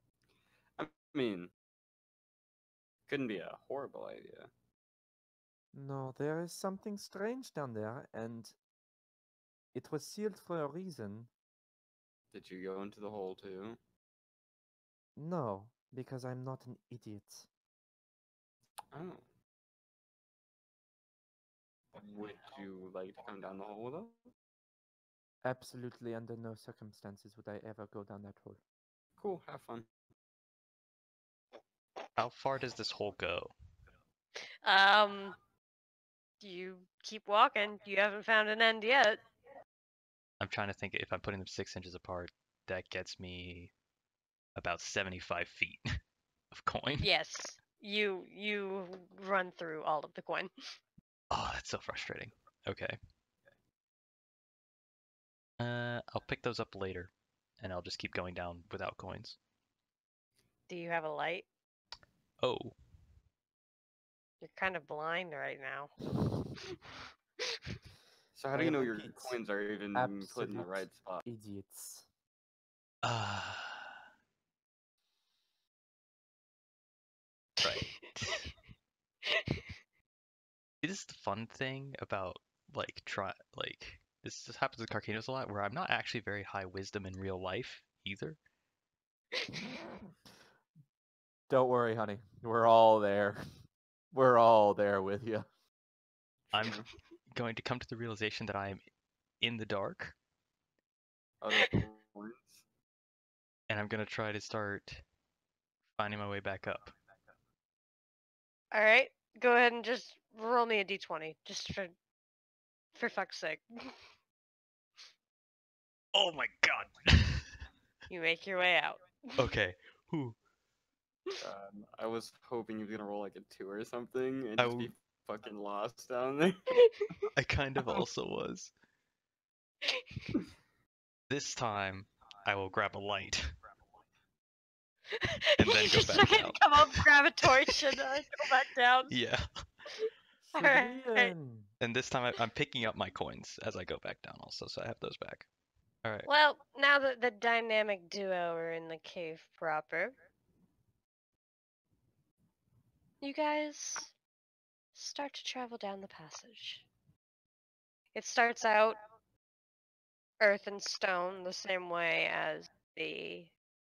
I mean, couldn't be a horrible idea. No, there is something strange down there, and it was sealed for a reason. Did you go into the hole too? No, because I'm not an idiot. Oh. Would you like to come down the hole with us? Absolutely under no circumstances would I ever go down that hole. Cool, have fun. How far does this hole go? Um, you keep walking. You haven't found an end yet. I'm trying to think if I'm putting them six inches apart, that gets me about 75 feet of coin. Yes, you you run through all of the coin. Oh, that's so frustrating. Okay. Uh, I'll pick those up later, and I'll just keep going down without coins. Do you have a light? Oh, You're kind of blind right now. So how do you know your it's coins are even put in the absolute right spot? Idiots. ah, right. This is the fun thing about like try like this just happens with Carcanos a lot, where I'm not actually very high wisdom in real life either. Don't worry, honey. We're all there. We're all there with you. I'm going to come to the realization that I am in the dark, Are there coins? and I'm gonna try to start finding my way back up. All right, go ahead and just roll me a d20, just for for fuck's sake. Oh my god. You make your way out. okay. Whew. Um, I was hoping you were gonna roll like a two or something and I just be w- fucking lost down there. I kind of also was. This time, I will grab a light. And then go just back fucking down. come up, grab a torch, and uh, go back down. Yeah. Alright. And this time, I, I'm picking up my coins as I go back down, also, so I have those back. All right. Well, now that the dynamic duo are in the cave proper, you guys start to travel down the passage. It starts out earth and stone, the same way as the